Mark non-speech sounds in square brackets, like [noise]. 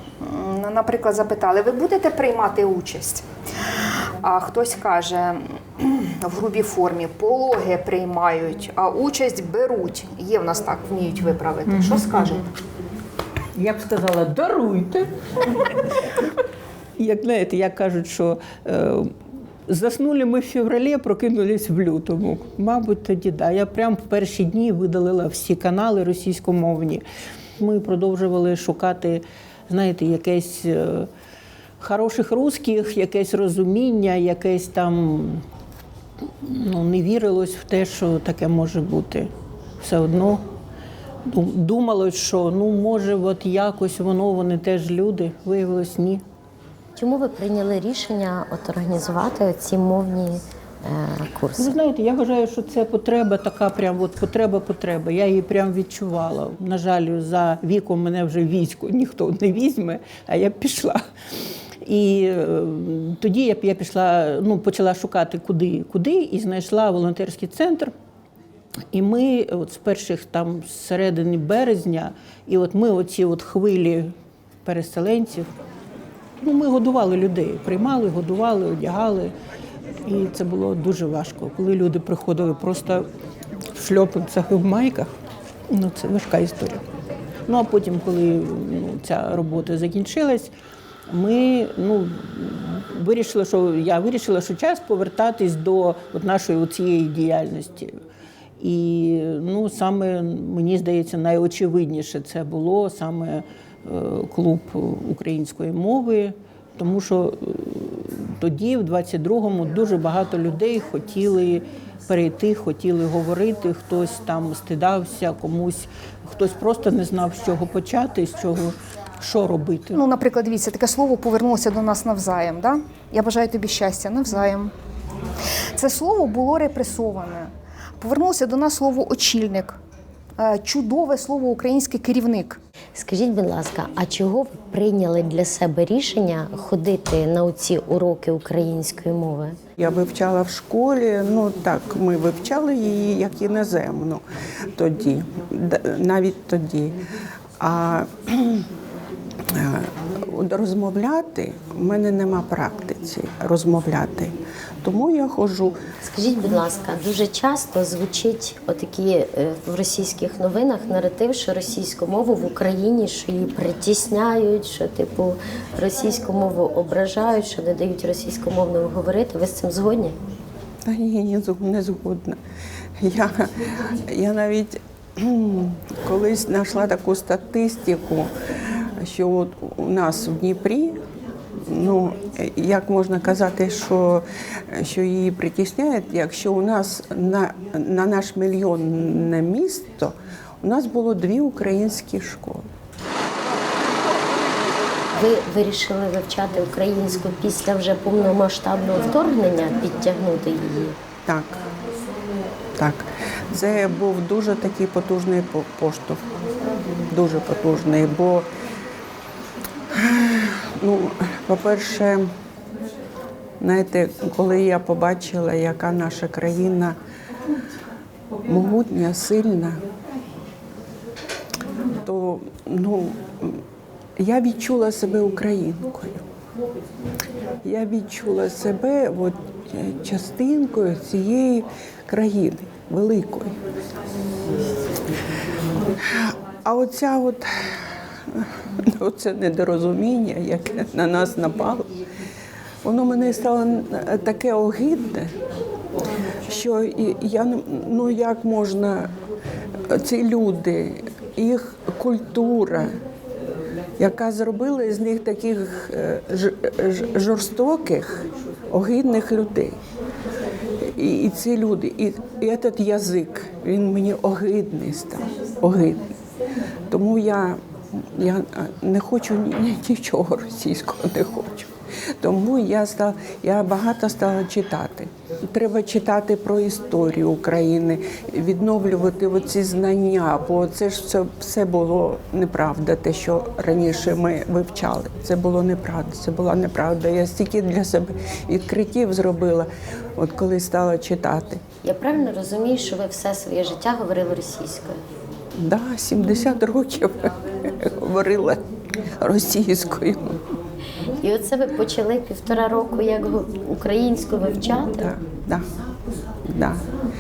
Наприклад, запитали, ви будете приймати участь? А хтось каже в грубій формі пологи приймають, а участь беруть. Є в нас так, вміють виправити. Що скажете? Я б сказала, даруйте. Як знаєте, як кажуть, що е, заснули ми в февралі, прокинулись в лютому. Мабуть, тоді да. Я прям в перші дні видалила всі канали російськомовні. Ми продовжували шукати, знаєте, якесь е, хороших русських, якесь розуміння, якесь там ну, не вірилось в те, що таке може бути. Все одно Думалось, що ну може, от якось воно, вони теж люди. Виявилось, ні. Чому ви прийняли рішення от організувати ці мовні е, Ви знаєте, я вважаю, що це потреба така, прям от потреба, потреба. Я її прям відчувала. На жаль, за віком мене вже військо ніхто не візьме, а я пішла. І е, тоді я, я пішла, ну, почала шукати, куди, куди, і знайшла волонтерський центр. І ми от з перших там з середини березня, і от ми оці от хвилі переселенців, ну ми годували людей, приймали, годували, одягали. І це було дуже важко. Коли люди приходили просто в шльопанцях і в майках, ну це важка історія. Ну а потім, коли ну, ця робота закінчилась, ми ну, вирішили, що я вирішила, що час повертатись до от нашої цієї діяльності. І ну, саме мені здається, найочевидніше це було саме клуб української мови, тому що е, тоді, в 22-му, дуже багато людей хотіли перейти, хотіли говорити, хтось там стидався, комусь хтось просто не знав, з чого почати, з чого що робити. Ну, наприклад, дивіться, таке слово повернулося до нас навзаєм. Да? Я бажаю тобі щастя навзаєм. Це слово було репресоване. Повернулося до нас слово очільник, Е, чудове слово українське керівник. Скажіть, будь ласка, а чого ви прийняли для себе рішення ходити на ці уроки української мови? Я вивчала в школі, ну так, ми вивчали її як іноземну тоді, навіть тоді. А [clears throat] розмовляти в мене нема практиці розмовляти. Тому я ходжу Скажіть, будь ласка, дуже часто звучить отакі е, в російських новинах наратив, що російську мову в Україні що її притісняють, що типу російську мову ображають, що не дають російськомовним говорити. Ви з цим згодні? Та ні, не згодна. Я, я навіть колись знайшла таку статистику, що от у нас в Дніпрі, ну як можна казати, що, що її притісняють, якщо у нас на, на наш мільйонне місто у нас було дві українські школи. Ви вирішили вивчати українську після вже повномасштабного вторгнення, підтягнути її. Так. Так. Це був дуже такий потужний поштовх. Дуже потужний. Бо, ну, по-перше, знаєте, коли я побачила, яка наша країна могутня, сильна, то ну, я відчула себе українкою. Я відчула себе от, частинкою цієї країни великої. А оця от, оце недорозуміння, яке на нас напало, воно мене стало таке огидне, що я ну як можна ці люди, їх культура, яка зробила з них таких е, жорстоких, огидних людей. І, і ці люди, і, і цей язик, він мені огидний став. Огидний. Тому я, я не хочу ні- ні- нічого російського не хочу. Тому я стала, я багато стала читати. Треба читати про історію України, відновлювати оці знання, бо це ж все, все було неправда, те, що раніше ми вивчали. Це було неправда, це була неправда. Я стільки для себе відкриттів зробила, от коли стала читати. Я правильно розумію, що ви все своє життя говорили російською? Да, 70 років [laughs] говорила російською. І оце ви почали півтора року як українську вивчати. Да, да, да.